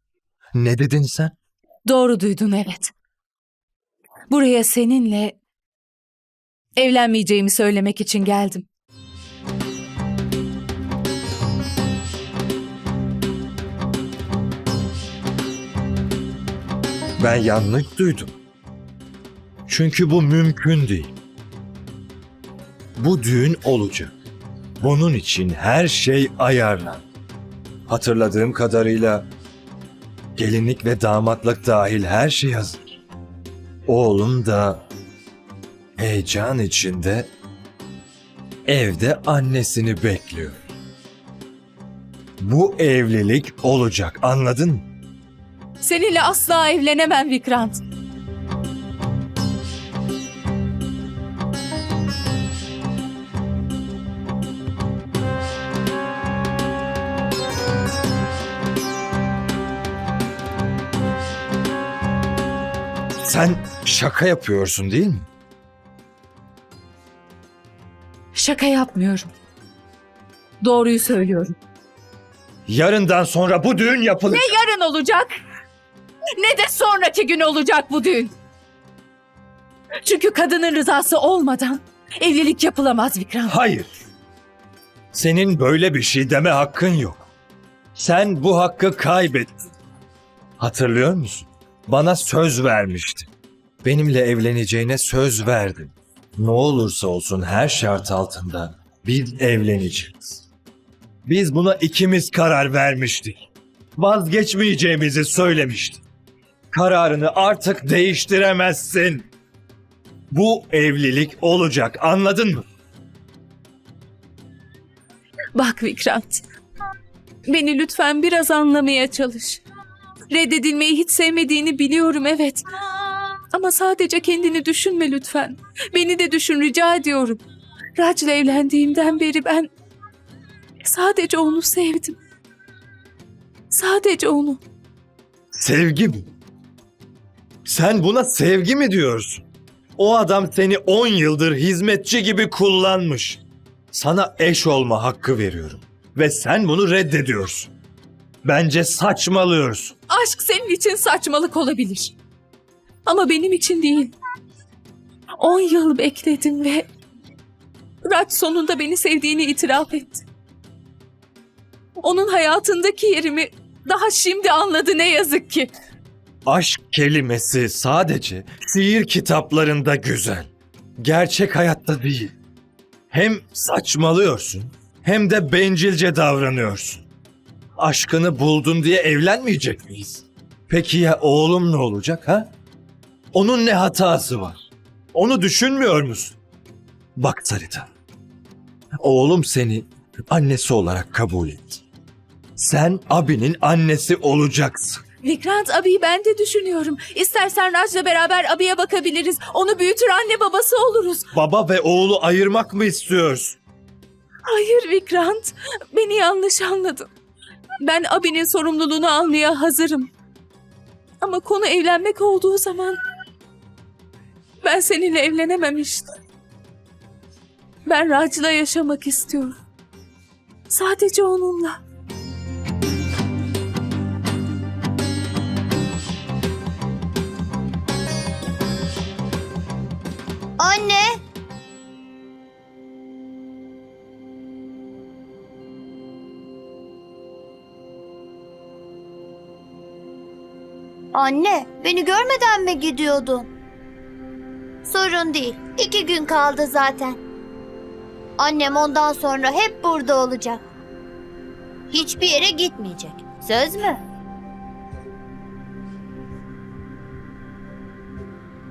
Ne dedin sen? Doğru duydun evet. Buraya seninle evlenmeyeceğimi söylemek için geldim. Ben yanlış duydum. Çünkü bu mümkün değil. Bu düğün olacak. Bunun için her şey ayarlan. Hatırladığım kadarıyla gelinlik ve damatlık dahil her şey hazır. Oğlum da heyecan içinde evde annesini bekliyor. Bu evlilik olacak anladın mı? Seninle asla evlenemem Vikrant. Sen şaka yapıyorsun değil mi? Şaka yapmıyorum. Doğruyu söylüyorum. Yarından sonra bu düğün yapılacak. Ne yarın olacak ne de sonraki gün olacak bu düğün. Çünkü kadının rızası olmadan evlilik yapılamaz Vikrant. Hayır. Senin böyle bir şey deme hakkın yok. Sen bu hakkı kaybettin. Hatırlıyor musun? Bana söz vermiştin. Benimle evleneceğine söz verdin. Ne olursa olsun her şart altında biz evleneceğiz. Biz buna ikimiz karar vermiştik. Vazgeçmeyeceğimizi söylemiştin. Kararını artık değiştiremezsin. Bu evlilik olacak anladın mı? Bak Vikrant. Beni lütfen biraz anlamaya çalış. Reddedilmeyi hiç sevmediğini biliyorum evet. Ama sadece kendini düşünme lütfen. Beni de düşün rica ediyorum. Raj'la evlendiğimden beri ben sadece onu sevdim. Sadece onu. Sevgi mi? Sen buna sevgi mi diyorsun? O adam seni 10 yıldır hizmetçi gibi kullanmış. Sana eş olma hakkı veriyorum. Ve sen bunu reddediyorsun. Bence saçmalıyorsun. Aşk senin için saçmalık olabilir. Ama benim için değil. On yıl bekledim ve Raj sonunda beni sevdiğini itiraf etti. Onun hayatındaki yerimi daha şimdi anladı ne yazık ki. Aşk kelimesi sadece sihir kitaplarında güzel. Gerçek hayatta değil. Hem saçmalıyorsun hem de bencilce davranıyorsun. Aşkını buldun diye evlenmeyecek miyiz? Peki ya oğlum ne olacak ha? Onun ne hatası var? Onu düşünmüyor musun? Bak Sarita. Oğlum seni annesi olarak kabul etti. Sen abinin annesi olacaksın. Vikrant abiyi ben de düşünüyorum. İstersen Raj'la beraber abiye bakabiliriz. Onu büyütür anne babası oluruz. Baba ve oğlu ayırmak mı istiyorsun? Hayır Vikrant. Beni yanlış anladın. Ben abinin sorumluluğunu almaya hazırım. Ama konu evlenmek olduğu zaman ben seninle evlenemem işte. Ben Raj'la yaşamak istiyorum. Sadece onunla. Anne! Anne, beni görmeden mi gidiyordun? Sorun değil. İki gün kaldı zaten. Annem ondan sonra hep burada olacak. Hiçbir yere gitmeyecek. Söz mü?